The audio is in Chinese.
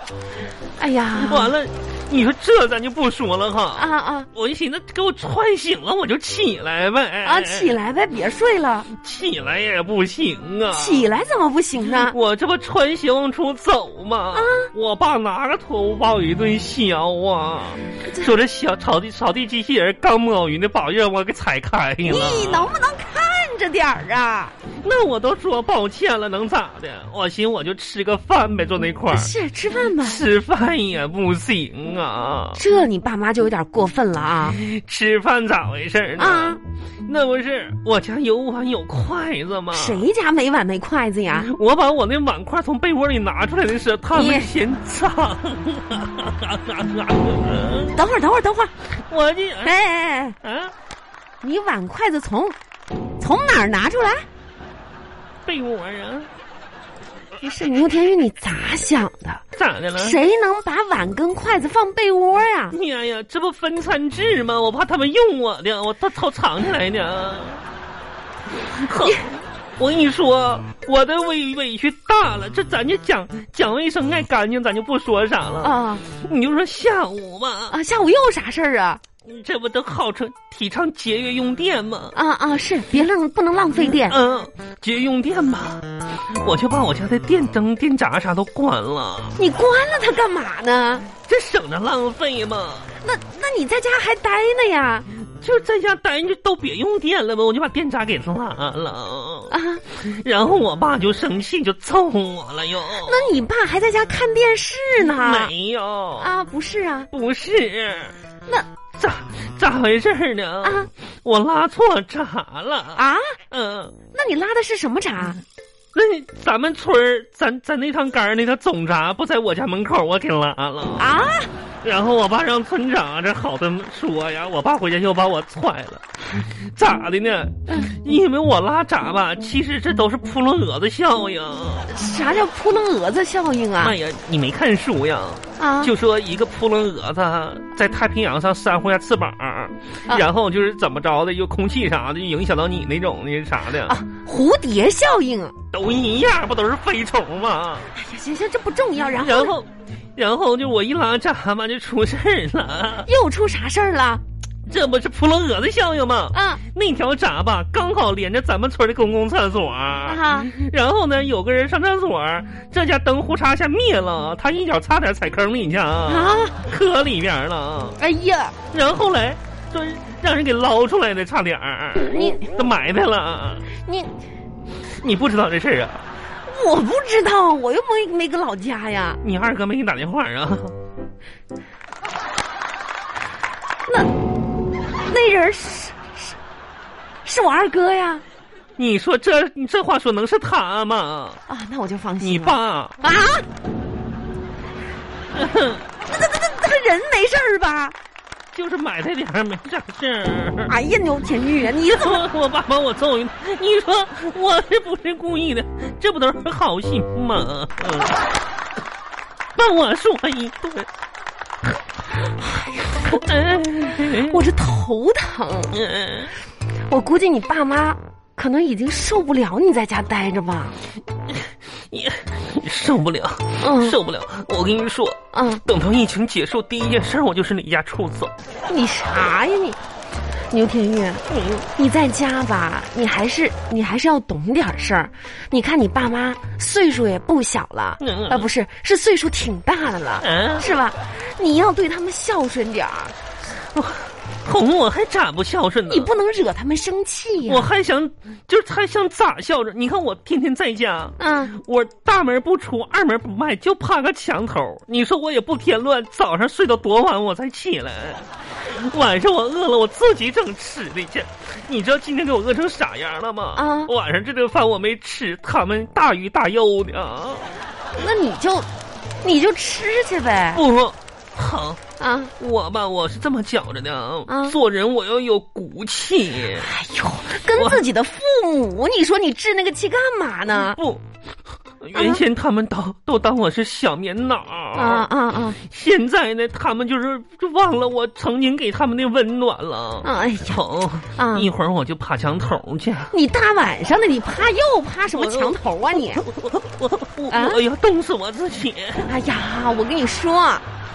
哎呀，完了，你说这咱就不说了哈。啊啊我就寻思给我踹醒了，我就起来呗。啊！起来呗，别睡了，起来也不行啊。起来怎么不行啊呢？我这不穿鞋往出走吗？啊我爸拿着拖布把我一顿削啊！说这小扫地扫地机器人刚摸匀的把让我给踩开你能了。不能看着点儿啊？那我都说抱歉了，能咋的？我寻我就吃个饭呗，坐那块儿是吃饭吧。吃饭也不行啊！这你爸妈就有点过分了啊！吃饭咋回事呢？啊那不是我家有碗有筷子吗？谁家没碗没筷子呀？我把我那碗筷从被窝里拿出来的时候，他你们嫌脏。等会儿，等会儿，等会儿！我这哎哎哎，啊，你碗筷子从从哪儿拿出来？被窝啊，不是牛天宇，你咋想的？咋的了？谁能把碗跟筷子放被窝呀、呀哎呀，这不分餐制吗？我怕他们用我的，我到偷藏起来呢。哼，我跟你说，我的委委屈大了。这咱就讲讲卫生，爱干净，咱就不说啥了。啊你就说下午吧，啊！下午又有啥事儿啊？这不都号称提倡节约用电吗？啊啊！是，别浪，不能浪费电。嗯，节约用电吧，我就把我家的电灯、电闸啥都关了，你关了它干嘛呢？这省着浪费嘛。那那你在家还待呢呀？就是在家待着都别用电了吧，我就把电闸给拉了，啊，然后我爸就生气就揍我了又。那你爸还在家看电视呢？没有，啊，不是啊，不是，那咋咋回事儿呢？啊我拉错闸了啊，啊，嗯。那你拉的是什么闸？那咱们村儿，咱咱那趟杆儿那个总闸不在我家门口，我给拉了啊啊，然后我爸让村长这好的说呀，我爸回家又把我踹了。咋的呢？嗯因为我拉闸吧，其实这都是扑棱蛾子效应。啥叫扑棱蛾子效应啊哎？呀，你没看书呀？啊，就说一个扑棱蛾子在太平洋上扇呼一下翅膀，啊然后就是怎么着的，又空气啥的影响到你那种那啥的，啊，蝴蝶效应。都一样，不都是飞虫吗？哎呀，行行，这不重要。然后嗯然后，然后就我一拉闸吧，就出事儿了。 又出啥事儿了？这不是扑棱蛾子效应吗？啊那条闸吧，刚好连着咱们村的公共厕所。啊，然后呢，有个人上厕所，这家灯呼嚓一下灭了，他一脚差点踩坑里去啊，啊！磕里边了。哎呀，然后后来，这让人给捞出来的，差点儿，你都埋汰了。你你不知道这事儿啊？我不知道，我又没没搁老家呀。你二哥没给你打电话啊？ 那那人是是是我二哥呀！你说这你这话说能是他吗？啊，那我就放心了。你爸 啊？那那那那个人没事儿吧？就是埋汰点儿，没啥事儿。 哎呀，牛田玉啊，你怎么？我爸把我揍一顿，你说我是不是故意的？这不都是好心吗？ 嗯把我说一顿， 哎我这头疼，呀，我估计你爸妈可能已经受不了你在家待着吧。你受不了，嗯受不了！我跟你说，嗯，等到疫情结束，第一件事我就是离家出走。你啥呀你？牛田玉，嗯，你在家吧，你还是你还是要懂点儿事儿。你看你爸妈岁数也不小了，嗯啊、不是，是岁数挺大的了，啊，是吧？你要对他们孝顺点儿，嗯哄我还咋不孝顺呢？你不能惹他们生气呀、我还想，就是还想咋孝顺？你看我天天在家，嗯，我大门不出，二门不迈，就怕个墙头。你说我也不添乱，早上睡到多晚我才起来，晚上我饿了我自己整吃的去。你知道今天给我饿成啥样了吗？啊晚上这顿饭我没吃，他们大鱼大肉的啊！那你就你就吃去呗。不，好，啊，我吧，我是这么觉着的啊，啊做人我要有骨气。哎呦，跟自己的父母，你说你置那个气干嘛呢？不，原先他们都、都当我是小棉袄啊啊啊！现在呢，他们就是就忘了我曾经给他们的温暖了。哎呀，好，啊一会儿我就爬墙头去。你大晚上的，你趴又趴什么墙头啊你？我我我啊我要冻死我自己！哎呀，我跟你说，